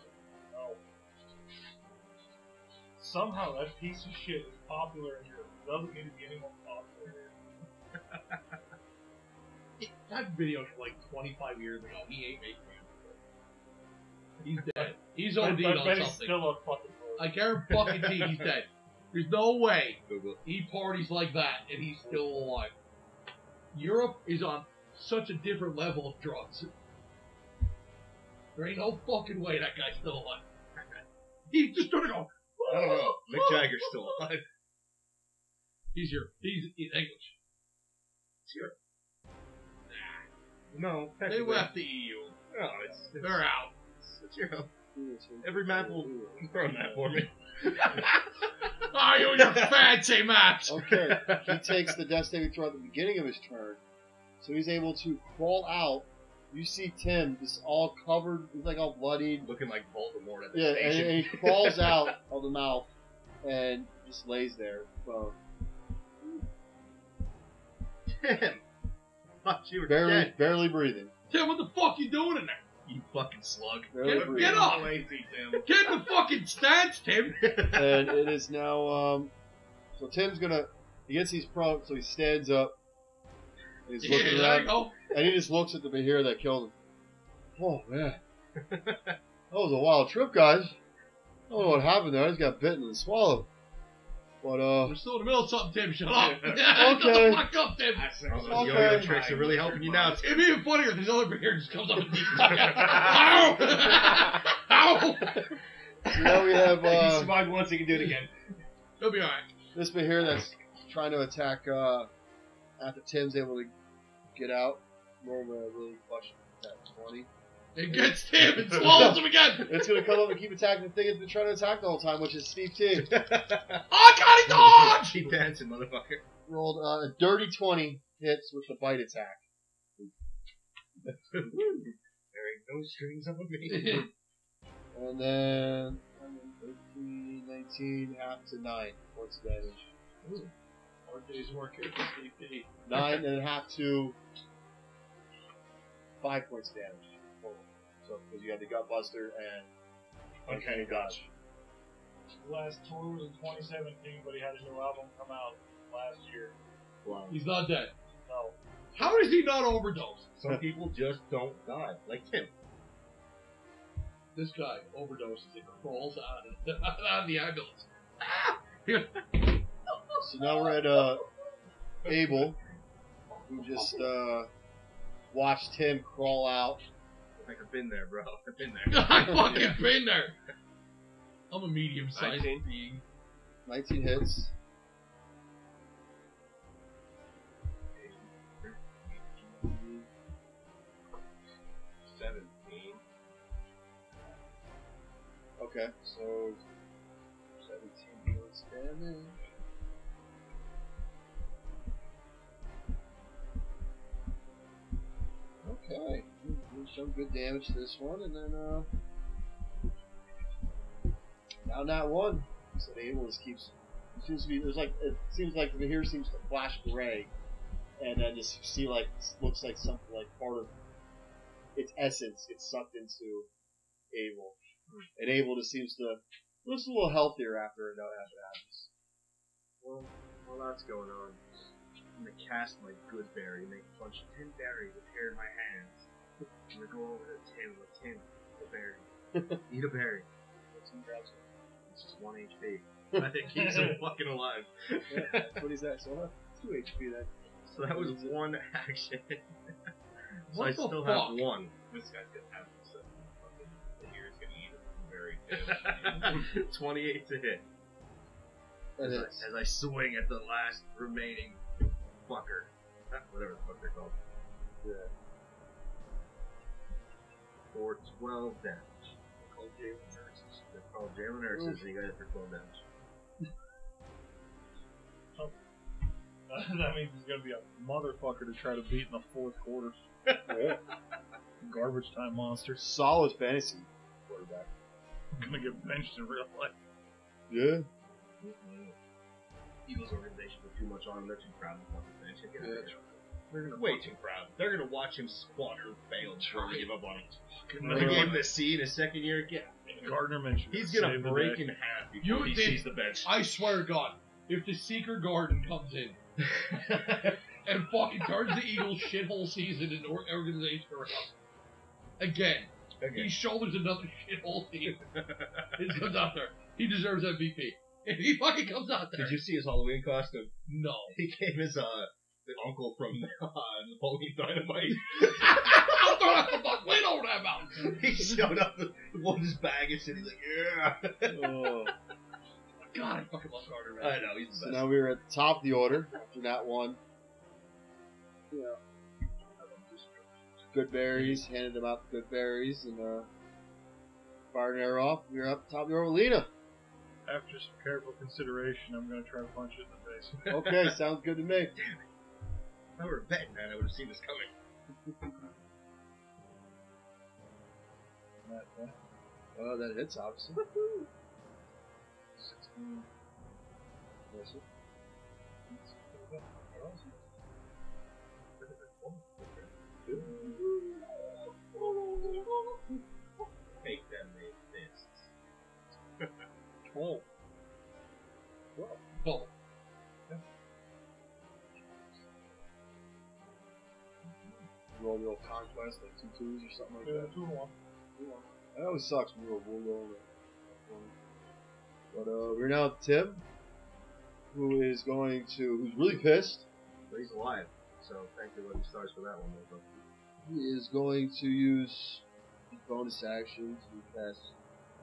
Somehow that piece of shit is popular in Europe. It doesn't need to be any more popular. That video from like 25 years ago. He ain't making it. He's dead. He's OD'd I, I on bet he's something. still a fucking I can't fucking see he's dead. There's no way Google it. he parties like that and he's still alive. Europe is on such a different level of drugs. There ain't no fucking way that guy's still alive. He just started going. I don't know. Mick Jagger's still alive. He's your. He's in English. It's Europe. No, They technically. left the EU. No, it's, it's, They're out. it's Europe. Every map will throw that for me. Oh, you and your fancy maps. Okay, he takes the death saving throw at the beginning of his turn, so he's able to crawl out. You see Tim, just all covered, he's like all bloodied, Looking like Voldemort at the Yeah, and, station. and he crawls out of the mouth and just lays there. Well, Tim! Thought you were barely, dead. barely breathing. Tim, what the fuck you doing in there? You fucking slug. Barely Get- breathing. get off! Lazy, Tim. Get in the fucking stance, Tim. And it is now. Um, so Tim's gonna. He gets he's prone, so he stands up. and He's Yeah, looking there you around, go. and he just looks at the Bahir that killed him. Oh man, that was a wild trip, guys. I don't know what happened there. I just got bitten and swallowed. But uh, We're still in the middle of something, Tim. Shut up. Okay. Shut the fuck up, Tim. Yo yo tricks are really helping you now, Tim. It'd be even funnier if this other bear just comes up and beats the fuck out. Ow! Ow! so now we have you uh, survived once, you can do it again. He'll be alright. this bit here that's trying to attack uh, after Tim's able to get out. Normally, a really clutch attack 20. It gets Tim and swallows him again. It's going to come up and keep attacking the thing it's been trying to attack the whole time, which is Steve T. Oh, God, he dodged! Keep dancing, motherfucker. Rolled uh, a dirty 20 hits with the bite attack. there ain't no strings on me. And then 18, 19, half to 9 points of damage. Hard day's work here Oh, 9 and a half to 5 points of damage. total. So, because you had the gut buster and uncanny dodge. last tour was in 2017, but he had a new album come out last year. wow. He's not dead. No, How does he not overdose? Some people just don't die, like Tim. This guy overdoses and crawls out of, out of the ambulance. Ah! So now we're at uh, Abel, who just uh, watched him crawl out. Like I've been there, bro. I've been there. I fucking been there. I'm a medium sized being. 19 hits. Seventeen. Okay, so 17 points damage. Okay, you did some good damage to this one, and then uh, now not one. So the Abel just keeps it seems to be there's like it seems like the here seems to flash gray, and then just see like looks like something like part of its essence gets sucked into Abel, and Abel just seems to Looks a little healthier after it after that. Well, while that's going on, I'm gonna cast my good berry and make a bunch of ten berries appear in my hands. I'm gonna go over to Tim with Tim, the berry. Eat a berry. Put some drops in. It's just one HP. I think he's so fucking alive. What is that? So huh? two HP then. So that was one action. so I What the still fuck? have one. This guy's gonna have some fucking. The here's gonna eat a berry. 28 to hit. That as, I, hits. as I swing at the last remaining fucker. Uh, Whatever the fuck they're called. Yeah. For 12 damage. They're called Jalen Mm. Nurses. They're called Jalen Nurses, and you got it for 12 damage. that means he's gonna be a motherfucker to try to beat in the fourth quarter. Garbage time monsters. Solid fantasy quarterback. Gonna get benched in real life. Yeah. Eagles organization put too much on him. They're too proud of him. They should get out of here. They're gonna Way too proud. They're gonna watch him squander fail trying to give up on him. They're They gonna- gave him the C in his second year again. Gardner mentioned He's it. gonna Save the break day. in half You before he did- sees the bench. I swear to God, if the Seeker Garden comes in and fucking turns the Eagles' shithole season into or- organization around again, he shoulders another shithole season. he comes out there. He deserves MVP. If he fucking comes out there, Did you see his Halloween costume? no. He came as uh, the uncle from uh, Napoleon Dynamite. I'll throw out the fuck lid over that mountain. he showed up with one of his baggage and he's like, yeah. Oh. God, I fucking love Carter. I Man. know, he's so the best. now we were at the top of the order after that one. Yeah. Good berries, handed them out the good berries, and uh, fired an arrow off. We were up top of the order with Lena. After some careful consideration, I'm gonna try to punch it in the face. Okay, sounds good to me. If I were a betting man, I would have seen this coming. That, uh, Oh, that hits, obviously. Yes, sir. Make them they fists. oh, Bull. Roll your conquest, like two twos or something like yeah, that. two and one. That always sucks when you roll one roll. But uh, we're now at Tim, who is going to, who's really pissed. But he's alive, so thank the lucky stars for that one. though. He is going to use his bonus action to cast